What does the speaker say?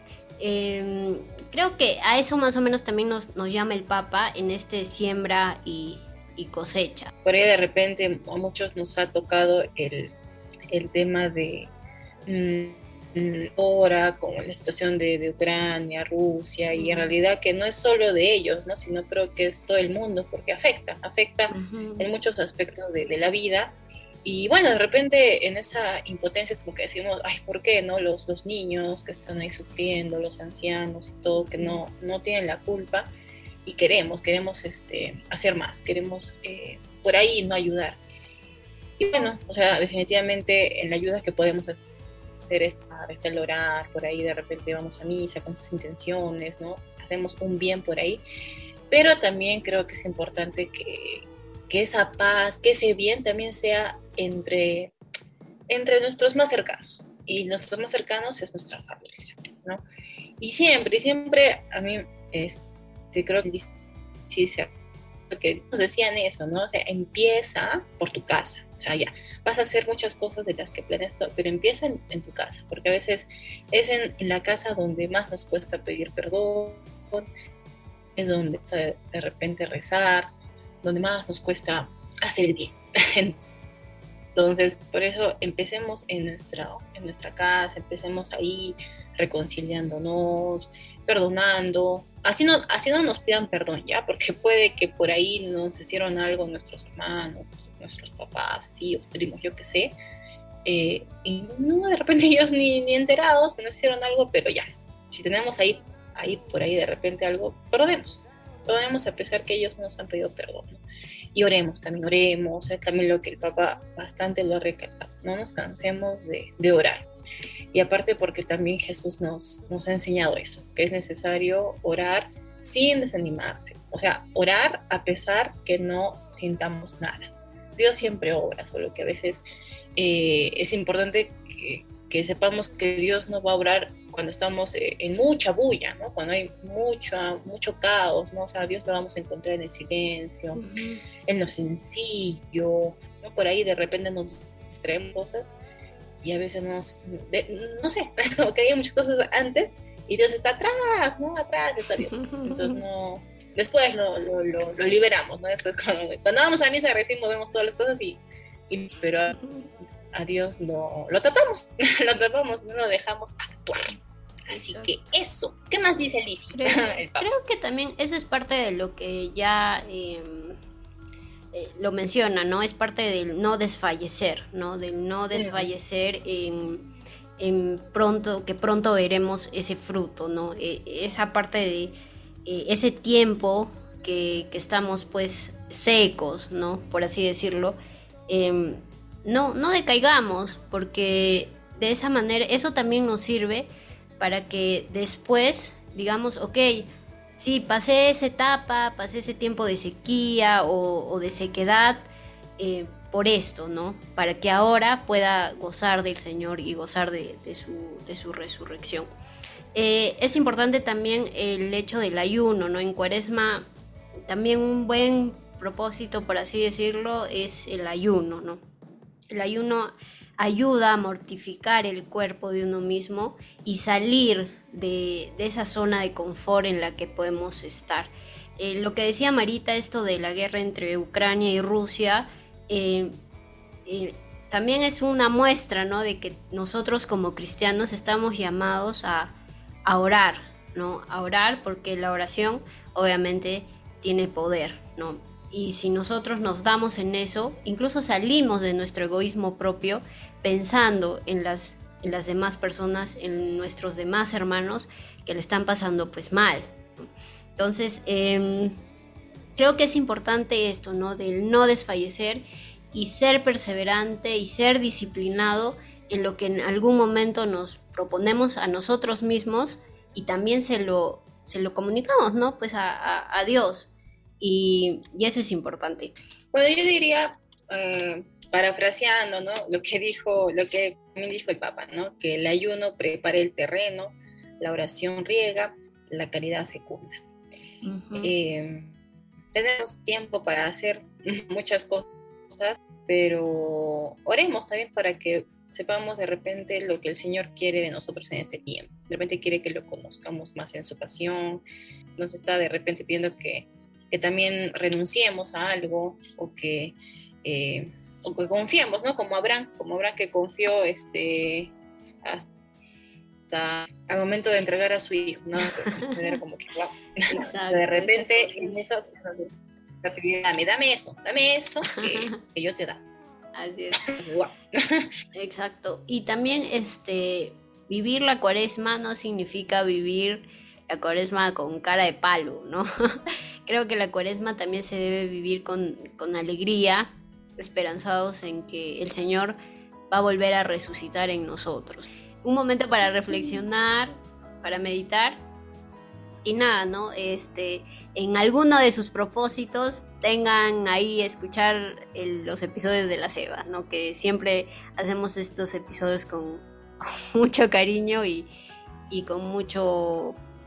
Em, creo que a eso más o menos también nos, llama el Papa en este siembra y, cosecha. Por ahí de repente a muchos nos ha tocado el, tema de... Mm, ahora con la situación de, Ucrania, Rusia, y en realidad que no es solo de ellos, ¿no? sino creo que es todo el mundo, porque afecta, afecta en muchos aspectos de, la vida. Y bueno, de repente en esa impotencia como que decimos, ay, ¿por qué no? Los, los niños que están ahí sufriendo, los ancianos y todo, que no, no tienen la culpa, y queremos, queremos este, hacer más, queremos eh, por ahí no ayudar. Y bueno, o sea, definitivamente en la ayuda que podemos hacer hacer esta, este orar, por ahí de repente vamos a misa con esas intenciones, ¿no? Hacemos un bien por ahí, pero también creo que es importante que, que esa paz, que ese bien también sea entre, entre nuestros más cercanos. Y nuestros más cercanos es nuestra familia, ¿no? Y siempre, y siempre a mí este, creo que sí, que nos decían eso, ¿no? O sea, empieza por tu casa, o sea, ya, vas a hacer muchas cosas de las que planeas, pero empieza en, tu casa, porque a veces es en, la casa donde más nos cuesta pedir perdón, es donde de repente rezar, donde más nos cuesta hacer el bien. Entonces, por eso empecemos en nuestra, en nuestra casa, empecemos ahí reconciliándonos, perdonando, así no, así no nos pidan perdón, ¿ya? Porque puede que por ahí nos hicieron algo nuestros hermanos, nuestros papás, tíos, primos, yo qué sé, eh, y no, de repente ellos ni, ni enterados que nos hicieron algo, pero ya, si tenemos ahí, ahí por ahí de repente algo, perdonemos, perdonemos a pesar que ellos nos han pedido perdón, Y oremos, también oremos, es también lo que el Papa bastante lo ha recalcado, no nos cansemos de, de orar. Y aparte porque también Jesús nos, nos ha enseñado eso, que es necesario orar sin desanimarse, o sea, orar a pesar que no sintamos nada. Dios siempre obra, solo que a veces eh, es importante que, que, sepamos que Dios no va a obrar cuando estamos eh, en mucha bulla, ¿no? cuando hay mucho, mucho caos, ¿no? o sea, Dios lo vamos a encontrar en el silencio, en lo sencillo, ¿no? por ahí de repente nos distraemos cosas y a veces nos, no sé, como que hay muchas cosas antes y Dios está atrás, ¿no? Atrás está Dios. Entonces no, después lo, lo, lo, liberamos, ¿no? Después cuando, cuando, vamos a misa recién movemos todas las cosas y, y pero a, Dios lo, lo tapamos, lo tapamos, no lo dejamos actuar. Así que eso. ¿Qué más dice Lizzie? Creo, creo, que también eso es parte de lo que ya eh, eh, lo menciona, ¿no? Es parte del no desfallecer, ¿no? Del no desfallecer en, pronto, que pronto veremos ese fruto, ¿no? E, esa parte de eh, ese tiempo que, estamos pues secos, ¿no? Por así decirlo, em, no, no decaigamos, porque de esa manera eso también nos sirve para que después digamos, ok, sí, pasé esa etapa, pasé ese tiempo de sequía o, de sequedad eh, por esto, ¿no? Para que ahora pueda gozar del Señor y gozar de, su, resurrección. Eh, es importante también el hecho del ayuno, ¿no? En cuaresma también un buen propósito, por así decirlo, es el ayuno, ¿no? El ayuno ayuda a mortificar el cuerpo de uno mismo y salir de, esa zona de confort en la que podemos estar. Eh, lo que decía Marita, esto de la guerra entre Ucrania y Rusia, eh, eh, también es una muestra ¿no? de que nosotros como cristianos estamos llamados a, a orar, ¿no? a orar porque la oración obviamente tiene poder. ¿no? Y si nosotros nos damos en eso, incluso salimos de nuestro egoísmo propio pensando en las en las demás personas, en nuestros demás hermanos que le están pasando pues mal. Entonces, em, creo que es importante esto, ¿no? Del no desfallecer y ser perseverante y ser disciplinado en lo que en algún momento nos proponemos a nosotros mismos y también se lo, se lo comunicamos, ¿no? Pues a, Dios. Y, eso es importante. Bueno, yo diría, eh, parafraseando, ¿no? Lo que dijo, lo que me dijo el Papa, ¿no? Que el ayuno prepara el terreno, la oración riega, la caridad fecunda. Eh, tenemos tiempo para hacer muchas cosas, pero oremos también para que sepamos de repente lo que el Señor quiere de nosotros en este tiempo. De repente quiere que lo conozcamos más en su pasión, nos está de repente pidiendo que, que también renunciemos a algo o que, eh, o que confiemos, ¿no? Como Abraham, como Abraham que confió este, hasta al momento de entregar a su hijo, ¿no? como que, de repente en eso, dame, dame eso, dame eso que, que yo te da. Así es. Exacto. Y también este vivir la cuaresma no significa vivir la cuaresma con cara de palo, ¿no? Creo que la cuaresma también se debe vivir con, con alegría, esperanzados en que el Señor va a volver a resucitar en nosotros. Un momento para reflexionar, para meditar y nada, ¿no? Este, en alguno de sus propósitos tengan ahí escuchar los episodios de la Seba, ¿no? Que siempre hacemos estos episodios con, mucho cariño y, y, con mucho